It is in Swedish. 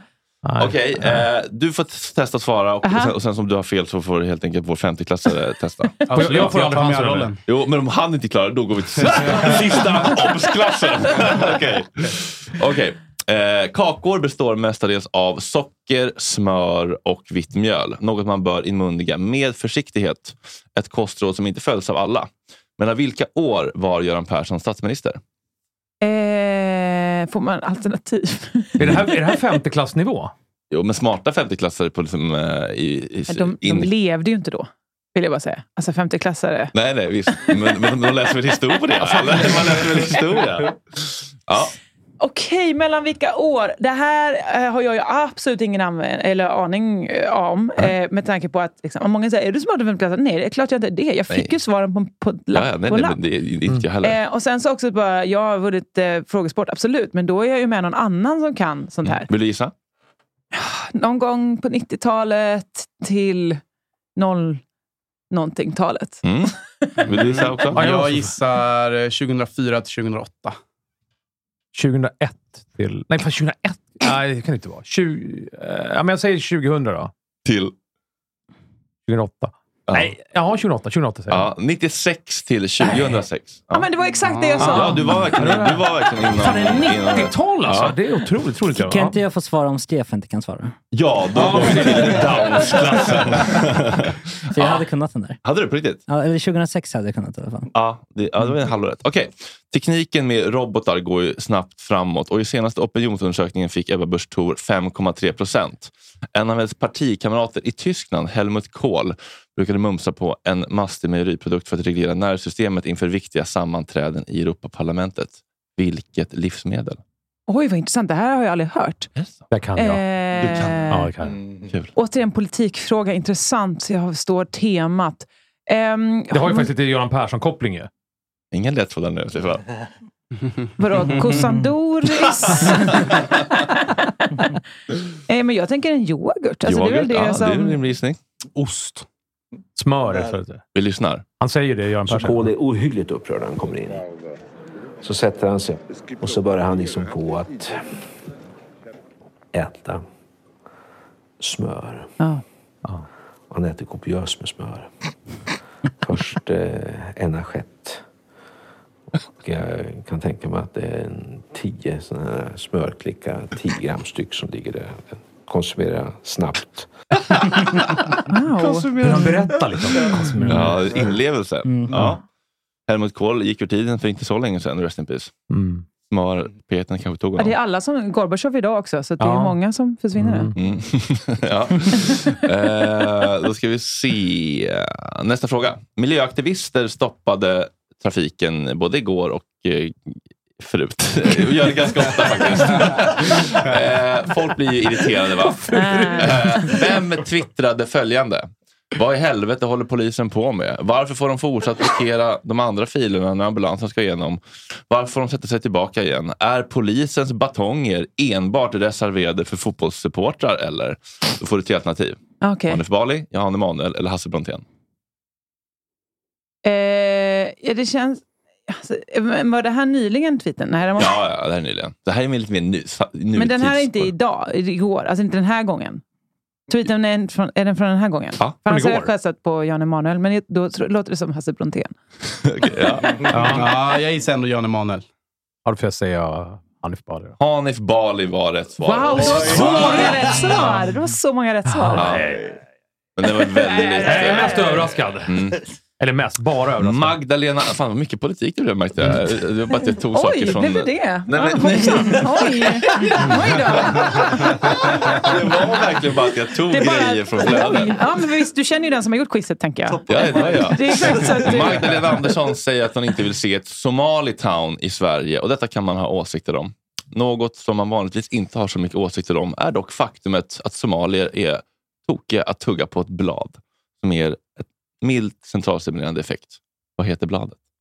Okej, eh, du får t- testa att svara och, Aha. sen, och sen som du har fel så får helt enkelt vår 50-klassare testa. Absolut. Alltså, Jag får Jag aldrig tar chansen, med rollen. eller? Jo, men om han inte klarar då går vi till sista, sista obsklassen. Alltså, Okej. Okej. Eh, kakor består mestadels av socker, smör och vitt mjöl. Något man bör inmundiga med försiktighet. Ett kostråd som inte följs av alla. Men av vilka år var Göran Persson statsminister? Eh, får man alternativ? Är det här, är det här femteklassnivå? Jo, men smarta 50-klassare på liksom, eh, i, i, De, de in- levde ju inte då, vill jag bara säga. Alltså femteklassare. Nej, nej, visst. Men, men de läser väl historia på det? Eller? Man läser väl historia? Ja. Okej, mellan vilka år? Det här eh, har jag ju absolut ingen anv- eller aning eh, om. Eh, med tanke på att liksom, många säger, är du smart i femteklassare? Nej, det är klart jag inte det. Jag fick Nej. ju svaren på, på ett lapp. Ja, ja, nej, på en nej, lapp. men det är inte jag heller. Eh, och sen så också bara, jag har vunnit eh, frågesport, absolut. Men då är jag ju med någon annan som kan sånt här. Vill du gissa? Mm. Någon gång på 90-talet till noll någonting-talet. Mm. Vill du gissa också? Ja, jag gissar eh, 2004 till 2008. 2001 till... Nej, fan 2001? Nej, det kan det inte vara. 20, eh, ja, men jag säger 2000 då. Till? 2008. Nej, ja, 2008. 2008 säger jag. Ja, 96 till 2006. Ja, men det var exakt det jag sa. Ja, du var verkligen, du var verkligen innan. Fan, det är 90-tal alltså! Ja. Det är otroligt, otroligt. Kan inte jag få svara om Stefan inte kan svara? Ja, då går vi till dansklassen. Så jag hade kunnat den där. Hade du på riktigt? Ja, eller 2006 hade jag kunnat i alla fall. Ja, det, ja, det var en halvrätt. Okej. Tekniken med robotar går ju snabbt framåt och i senaste opinionsundersökningen fick Ebba Busch Thor 5,3 procent. En av hennes partikamrater i Tyskland, Helmut Kohl, brukade mumsa på en mastig mejeriprodukt för att reglera nervsystemet inför viktiga sammanträden i Europaparlamentet. Vilket livsmedel? Oj, vad intressant. Det här har jag aldrig hört. Det kan jag. Du kan. Eh, Kul. Återigen politikfråga. Intressant. så Jag står temat. Ehm, Det har ju men- faktiskt lite Göran Persson-koppling ju. Inga ledtrådar nu, Stefan. Vadå, kossan Doris? Nej, men jag tänker en yoghurt. Alltså, det är väl det ja, det är en som... rimlig gissning. Ost. Smör. Så det. Vi lyssnar. Han säger det, Göran Så Persson. Kohl är ohyggligt upprörd när han kommer in. Så sätter han sig och så börjar han liksom på att äta smör. Ja. Han äter kopiöst med smör. Först eh, en assiett. Och jag kan tänka mig att det är en tio sådana här smörklickar, 10 gram styck som ligger där. Konsumera snabbt. Hur han berättar liksom. Ja, inlevelse. Ja. Helmut Kohl gick ur tiden för inte så länge sedan, rest in peace. Mm. Smörpeten kanske tog Ja, honom. det är alla som... Gorbatjov idag också, så det är Ja. många som försvinner. nu. Mm. ja. eh, då ska vi se. Nästa fråga. Miljöaktivister stoppade trafiken både igår och eh, förut. Vi gör det ganska ofta faktiskt. eh, folk blir ju irriterade va? Eh, vem twittrade följande? Vad i helvete håller polisen på med? Varför får de fortsatt blockera de andra filerna när ambulansen ska igenom? Varför får de sätta sig tillbaka igen? Är polisens batonger enbart reserverade för fotbollssupportrar eller? Då får du tre alternativ. Ah, Okej. Hanif Bali, Johan Emanuel eller Hasse Brontén. Eh, ja, det känns... Alltså, men var det här nyligen tweeten? Nej, det var... Ja, ja, det här är nyligen. Det här är lite mer nu, nu men den här är inte idag, igår. Alltså inte den här gången. Tweeten är, en från, är den från den här gången? Ja, För annars från har jag igår. chansat på Jan Emanuel, men då tro- låter det som Hasse Brontén. Ja. ja, jag gissar ändå Jan Emanuel. Ja, då får jag säga Hanif Bali. Hanif Bali var rätt svar. Wow, det var så många rätt svar! Det var så många rätt svar. Men det var väldigt eh, lite. Jag är mest överraskad. Eller mest, bara överraskad. Mm. Magdalena... Fan vad mycket politik det blev märkte jag. Det var bara att jag tog Oj, saker från... blev det det? Nej, Ah, men- hoppsan. Oj. Oj då. Det var verkligen bara att jag tog Det är bara- grejer från flödet. Ja, men visst, du känner ju den som har gjort quizet, tänker jag. Ja, ja, ja. Det är exakt så att du... Magdalena Andersson säger att hon inte vill se ett Somali-town i Sverige och detta kan man ha åsikter om. Något som man vanligtvis inte har så mycket åsikter om är dock faktumet att somalier är tokiga att tugga på ett blad som ger ett milt centralstimulerande effekt. Vad heter bladet?